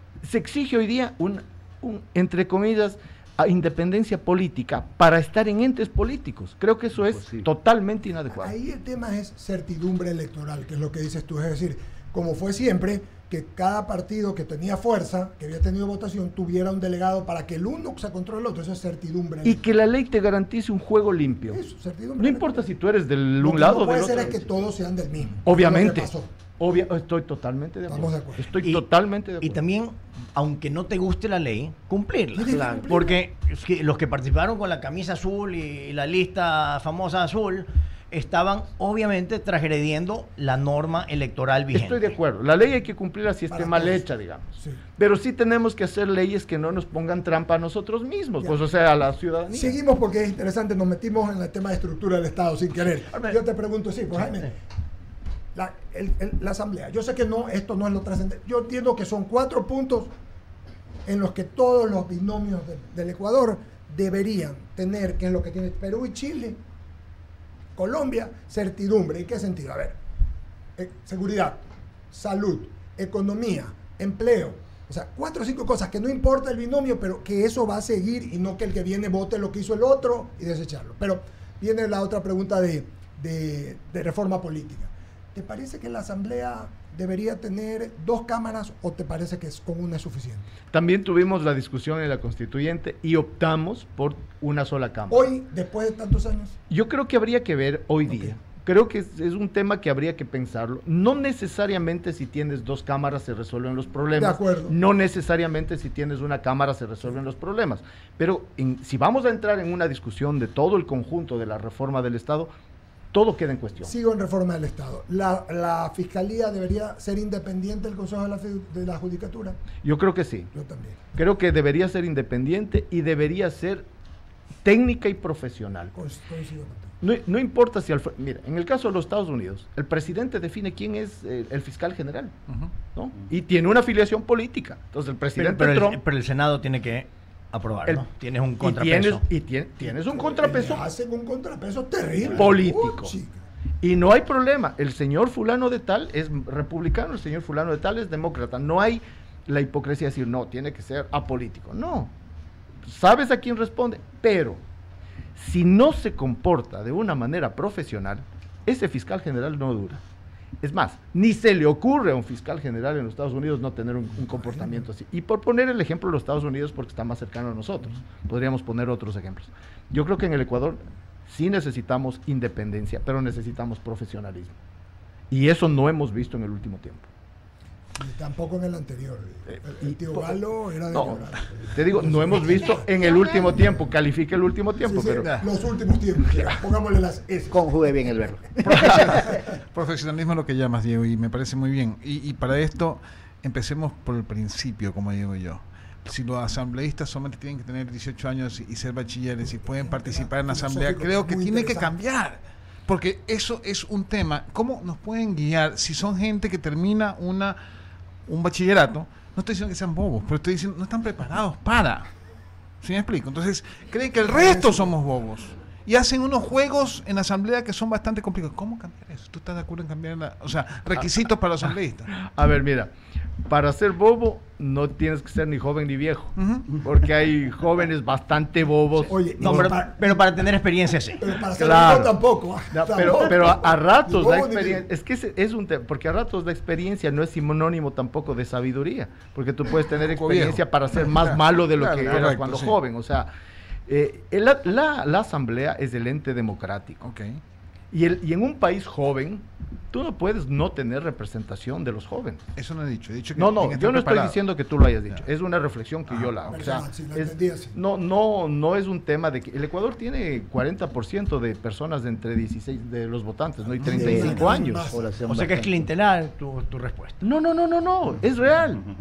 Se exige hoy día un, un entre comillas, independencia política para estar en entes políticos. Creo que eso es totalmente inadecuado. Ahí el tema es certidumbre electoral, que es lo que dices tú, es decir, como fue siempre, que cada partido que tenía fuerza, que había tenido votación, tuviera un delegado para que el uno se controle el otro. Eso es certidumbre. Y que la ley te garantice un juego limpio. Eso, certidumbre. No importa si tú eres del un lado o del otro. puede ser es que todos sean del mismo. Obviamente. Obvia, estoy totalmente de acuerdo. Estoy totalmente de acuerdo. Y también, aunque no te guste la ley, cumplirla. Porque los que participaron con la camisa azul y la lista famosa azul estaban obviamente transgrediendo la norma electoral vigente. Estoy de acuerdo. La ley hay que cumplirla si esté mal hecha, digamos. Pero sí tenemos que hacer leyes que no nos pongan trampa a nosotros mismos, pues o sea, a la ciudadanía. Seguimos porque es interesante, nos metimos en el tema de estructura del Estado sin querer. Yo te pregunto, sí, pues Jaime, la, la, asamblea. Yo sé que no, esto no es lo trascendente. Yo entiendo que son cuatro puntos en los que todos los binomios del Ecuador deberían tener, que es lo que tiene Perú y Chile, Colombia, certidumbre. ¿En qué sentido? A ver, eh, seguridad, salud, economía, empleo. O sea, cuatro o cinco cosas que no importa el binomio, pero que eso va a seguir y no que el que viene vote lo que hizo el otro y desecharlo. Pero viene la otra pregunta de, de reforma política. ¿Te parece que la Asamblea debería tener dos cámaras o te parece que es con una es suficiente? También tuvimos la discusión en la constituyente y optamos por una sola cámara. Hoy, después de tantos años. Yo creo que habría que ver hoy día. Creo que es, un tema que habría que pensarlo. No necesariamente si tienes dos cámaras se resuelven los problemas. De acuerdo. No necesariamente si tienes una cámara se resuelven los problemas. Pero si vamos a entrar en una discusión de todo el conjunto de la reforma del Estado, todo queda en cuestión. Sigo en reforma del Estado. ¿La, Fiscalía debería ser independiente del Consejo de la, Judicatura? Yo creo que sí. Yo también. Creo que debería ser independiente y debería ser técnica y profesional. No, no, importa si... mira, en el caso de los Estados Unidos, el presidente define quién es eh, el fiscal general, ¿no? Y tiene una afiliación política. Entonces el presidente pero, pero el Senado tiene que aprobar, ¿no? Tienes un contrapeso. Y tienes, y tienes un contrapeso. Hacen un contrapeso terrible. Político. y no hay problema. El señor fulano de tal es republicano, el señor fulano de tal es demócrata. No hay la hipocresía de decir, no, tiene que ser apolítico. No. Sabes a quién responde, pero si no se comporta de una manera profesional, ese fiscal general no dura. Es más, ni se le ocurre a un fiscal general en los Estados Unidos no tener un, comportamiento así. Y por poner el ejemplo de los Estados Unidos, porque está más cercano a nosotros, podríamos poner otros ejemplos. Yo creo que en el Ecuador sí necesitamos independencia, pero necesitamos profesionalismo. Y eso no hemos visto en el último tiempo. Tampoco en el anterior. Eh, el, tío Galo era de no, Te digo, no hemos visto en el último tiempo. Califique el último tiempo. pero... Los últimos tiempos. Pongámosle las S. Conjugue bien el verbo. Profesionalismo es lo que llamas, Diego, y me parece muy bien. Y, para esto, empecemos por el principio, como digo yo si los asambleístas solamente tienen que tener 18 años y ser bachilleres y pueden participar en la asamblea, creo que tiene que cambiar. Porque eso es un tema. ¿Cómo nos pueden guiar si son gente que termina una un bachillerato, no estoy diciendo que sean bobos, pero estoy diciendo no están preparados para. ¿Sí me explico? Entonces, creen que el resto somos bobos. Y hacen unos juegos en la asamblea que son bastante complicados. ¿Cómo cambiar eso? ¿Tú estás de acuerdo en cambiar la, o sea, requisitos para los asambleístas? A ver, mira, para ser bobo no tienes que ser ni joven ni viejo, porque hay jóvenes bastante bobos. Oye, no, pero, para, tener experiencia sí. Pero para ser claro. tampoco. Ah, pero, pero a, ratos la experiencia, es que es, un tema, porque a ratos la experiencia no es sinónimo tampoco de sabiduría, porque tú puedes tener experiencia para ser más malo de lo que eras cuando joven, o sea, eh, la, la, asamblea es el ente democrático. Okay. Y, el, y en un país joven, tú no puedes no tener representación de los jóvenes. Eso no he dicho. He dicho que no, no, yo no estoy diciendo que tú lo hayas dicho. Es una reflexión que yo la hago. O sea, no, no, no es un tema de que el Ecuador tiene 40% de personas de entre 16 de los votantes, no y 35 años. O sea que es clientelar tu, tu respuesta. No, no, no, no, no, es real.